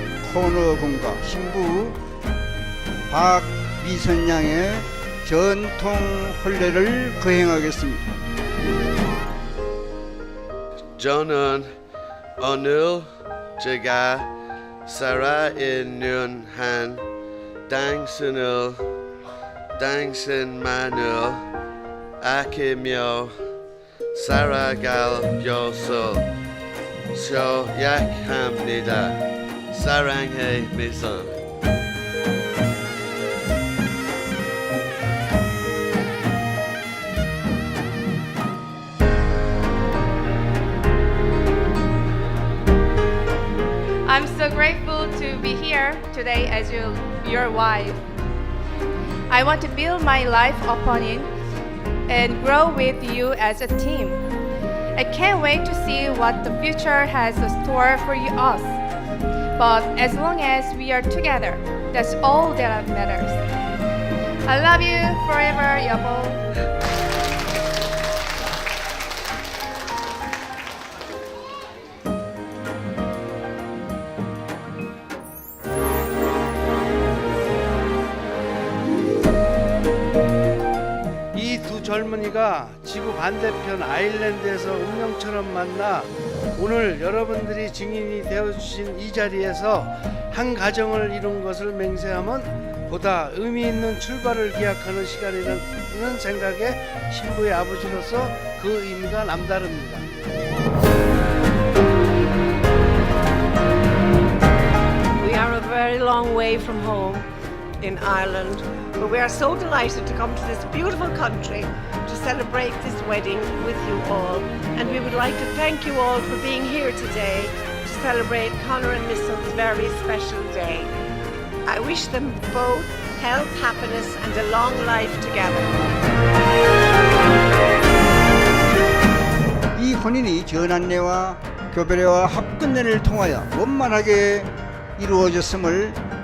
코너 군과 신부 박미선 양의 전통 혼례를 거행하겠습니다. 저는 오늘 제가 살아있는 한 당신을 당신만을 아끼며 살아갈 것을 So Misan. I'm so grateful to be here today as you, your wife. I want to build my life upon it and grow with you as a team. I can't wait to see what the future has in store for you us. But as long as we are together, that's all that matters. I love you forever, 여 젊은이가 지구 반대편 아일랜드에서 운명처럼 만나 오늘 여러분들이 증인이 되어주신 이 자리에서 한 가정을 이룬 것을 맹세하면 보다 의미 있는 출발을 기약하는 시간이라는 생각에 신부의 아버지로서 그 의미가 남다릅니다. In Ireland, but we are so delighted to come to this beautiful country to celebrate this wedding with you all. And we would like to thank you all for being here today to celebrate Conor and Misson's very special day. I wish them both health, happiness, and a long life together. 이 혼인이 전안례와 교배례와 합근례를 통하여 원만하게 이루어졌음을